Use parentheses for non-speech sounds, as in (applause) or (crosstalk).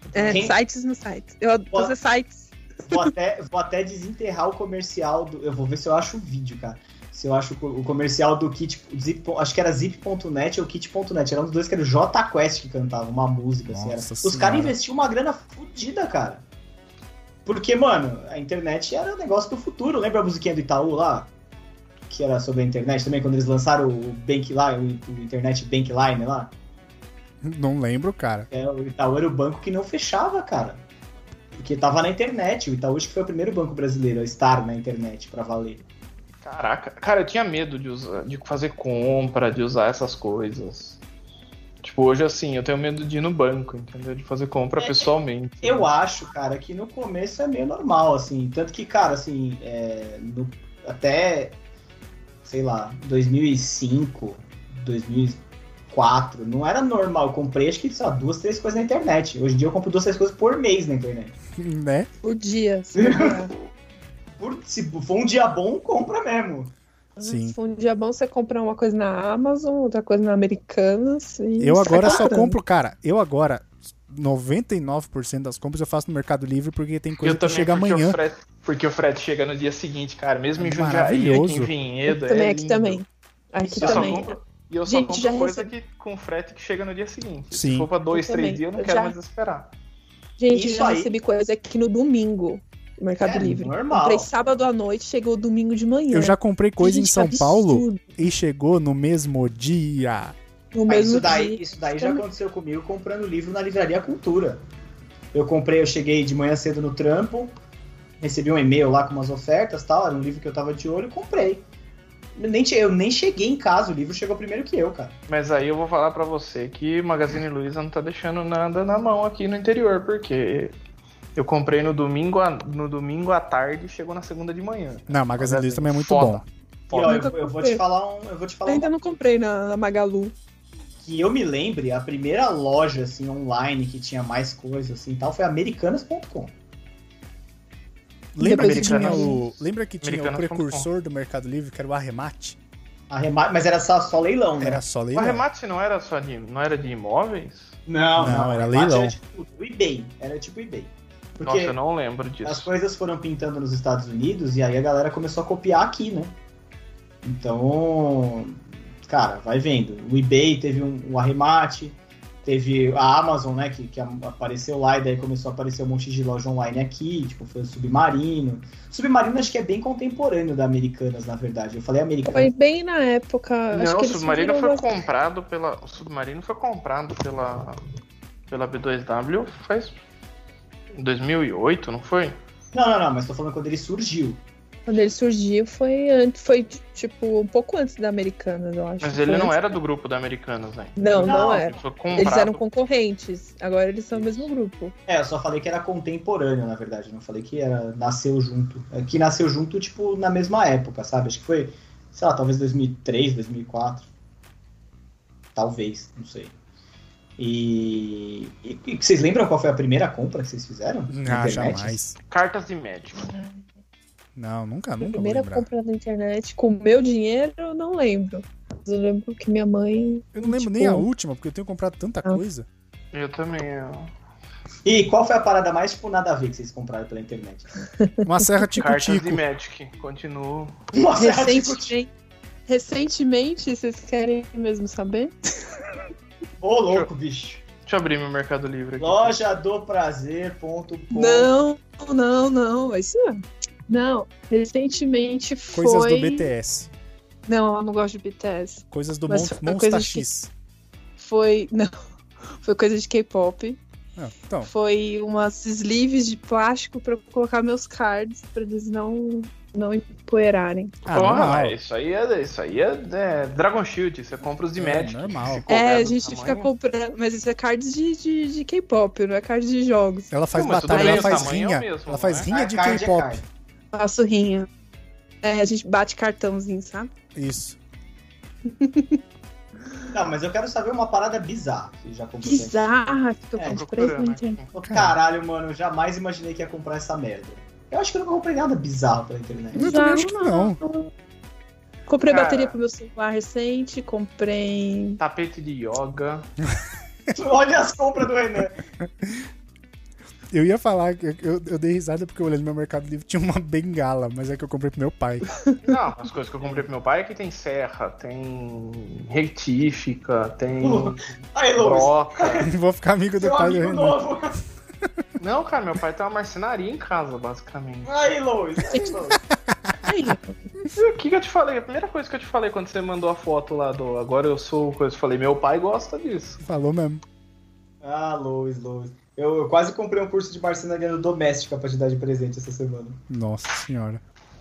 É, Quem- sites no sites. Eu adoro Boa. fazer sites. Vou até, vou até desenterrar o comercial do. Eu vou ver se eu acho o vídeo, cara. Se eu acho o comercial do Kit. Zip, acho que era zip.net ou kit.net. Era um dos dois que era o J Quest que cantava uma música. Assim, Nossa era. Os Senhora. caras investiam uma grana fodida, cara. Porque, mano, a internet era o negócio do futuro. Lembra a musiquinha do Itaú lá? Que era sobre a internet também, quando eles lançaram o Bankline, o, o Internet Bankline lá. Não lembro, cara. É, o Itaú era o banco que não fechava, cara. Porque tava na internet. O Itaú acho que foi o primeiro banco brasileiro a estar na internet pra valer. Caraca, cara, eu tinha medo de usar, de fazer compra, de usar essas coisas. Tipo, hoje assim, eu tenho medo de ir no banco, entendeu? De fazer compra É, pessoalmente. Eu acho, cara, que no começo é meio normal, assim. Tanto que, cara, assim, é, no- até, sei lá, 2005, 2004, não era normal. Eu comprei, acho que, sei lá, duas, três coisas na internet. Hoje em dia eu compro duas, três coisas por mês na internet. Né? O dia. assim, (laughs) Por- se for um dia bom, compra mesmo. Sim. Se for um dia bom, você comprar uma coisa na Amazon, outra coisa na Americanas. assim, e Eu sai agora só comprando. compro, cara, eu agora, 99% das compras eu faço no Mercado Livre porque tem coisa eu que também, chega porque amanhã. É O frete, porque o frete chega no dia seguinte, cara. Mesmo em Jundiaí, aqui Maravilhoso. em Vinhedo. Também, é aqui lindo. também. Aqui Eu só também. compro- E eu Gente, só já compro coisa que, com frete que chega no dia seguinte. Sim. Se for pra dois, Eu três também. dias, eu não Eu quero já- mais esperar. Gente, Isso já aí. recebi coisa aqui no domingo no Mercado É Livre. normal. Comprei sábado à noite, chegou domingo de manhã. Eu já comprei coisa Gente, em que São absurdo. Paulo e chegou no mesmo dia. No Ah, mesmo isso daí, dia. isso daí já Também. aconteceu comigo comprando livro na Livraria Cultura. Eu comprei, eu cheguei de manhã cedo no trampo, recebi um e-mail lá com umas ofertas tal, era um livro que eu tava de olho e comprei. Eu nem, che- eu nem cheguei em casa, o livro chegou primeiro que eu, cara. Mas aí eu vou falar pra você que Magazine Luiza não tá deixando nada na mão aqui no interior, porque Eu comprei no domingo, a- no domingo à tarde e chegou na segunda de manhã. Não, Magazine Luiza também é muito Foda. bom. E, ó, Nunca eu, eu vou comprei. te falar um. Eu vou te Eu falar ainda não comprei na, na Magalu. que eu me lembre, a primeira loja assim online que tinha mais coisa assim e tal foi americanas.com. Lembra que, tinha Americanas. o, lembra que tinha o Americanas ponto com. precursor do Mercado Livre, que era o arremate? Arrema- Mas era só, só leilão, né? Era só Uhum. O leilão. arremate não era só de, não era de imóveis? Não, Não, era Arremate leilão. Era tipo o eBay. Era tipo o eBay. Nossa, Porque eu não lembro disso. as coisas foram pintando nos Estados Unidos e aí a galera começou a copiar aqui, né? Então, cara, vai vendo. O eBay teve um, um arremate, teve a Amazon, né, que, que apareceu lá e daí começou a aparecer um monte de loja online aqui, tipo, foi o Submarino. Submarino acho que é bem contemporâneo da Americanas, na verdade. Eu falei Americanas. Foi bem na época. acho Não, o que eles submarino fizeram foi uma- comprado pela. O submarino foi comprado pela. pela B2W faz. em 2008, não foi? Não, não, não, mas tô falando quando ele surgiu. Quando ele surgiu foi antes, foi tipo um pouco antes da Americanas, eu acho. Mas Foi ele não antes- era do grupo da Americanas, né? Não, não, Não, era. Ele foi comprado. Eles eram concorrentes. Agora eles são o mesmo grupo. É, eu só falei que era contemporâneo, na verdade. Não falei que era nasceu junto. É que nasceu junto, tipo, na mesma época, sabe? Acho que foi, sei lá, talvez 2003, 2004. Talvez, não sei. E, e, e vocês lembram qual foi a primeira compra que vocês fizeram? Ah, jamais. Cartas de médico. Não, nunca, Minha nunca vou primeira lembrar. compra na internet com o meu dinheiro, eu não lembro. Mas Eu lembro que minha mãe. Eu não lembro nem a Tipo- última, porque eu tenho comprado tanta Ah. coisa. Eu também. eu- E qual foi a parada mais, tipo, nada a ver que vocês compraram pela (laughs) internet? Uma (laughs) serra Cartas tico-tico. de Magic. Continuo. Uma serra de cuti- Recentemente, recentemente, vocês querem mesmo saber? tipo, Ô, louco, bicho. Deixa eu abrir meu Mercado Livre aqui. Lojadoprazer.com Não, não, não. Isso não. Não, recentemente foi. Coisas do BTS. Não, ela não gosta de BTS. Coisas do Mas Mon foi Monsta coisa de que- X. Foi. Não. (laughs) Foi coisa de K-pop. Ah, então, Foi umas sleeves de plástico pra eu colocar meus cards pra eles não, não empoeirarem. ah, Porra, normal. mas isso aí, é, isso aí é, é Dragon Shield. Você compra os de É, Magic. normal. Se couber É, a do gente tamanho- fica comprando. Mas isso é cards de, de, de K-pop, não é card de jogos. Ela faz Não, mas tudo batalha, ela bem, o faz tamanho é o rinha. mesmo, ela faz não é? rinha de Card é K-pop. card. Faço rinha. É, a gente bate cartãozinho, sabe? Isso. Não, mas eu quero saber uma parada bizarra. que já comprou Bizarra que eu É, comprei na procurando internet. Pô, Caralho, mano, eu jamais imaginei que ia comprar essa merda. Eu acho que eu nunca comprei nada bizarro pela internet. (laughs) Eu também acho que não. Comprei Cara. bateria pro meu celular (laughs) recente, comprei. Tapete de yoga. Olha as compras do Renan. Eu ia falar, que eu, eu- eu dei risada porque eu olhei no meu Mercado Livre tinha uma bengala, mas é que eu comprei pro meu pai. Não, as coisas que eu comprei pro meu pai é que tem serra, tem retífica, tem Pô, Aí, Lucas, broca. (laughs) Vou ficar amigo do seu pai do amigo Renan. novo. (laughs) Não, cara, meu pai tem uma marcenaria em casa, basicamente. Aí, Lois. Aí, Lois. Aí, O que, que eu te falei? A primeira coisa que eu te falei quando você mandou a foto lá do Agora Eu Sou, coisa, eu falei, meu pai gosta disso. Falou mesmo. Ah, Lois, Lois. Eu, eu quase comprei um curso de marcenaria doméstica pra te dar de presente essa semana. Nossa senhora.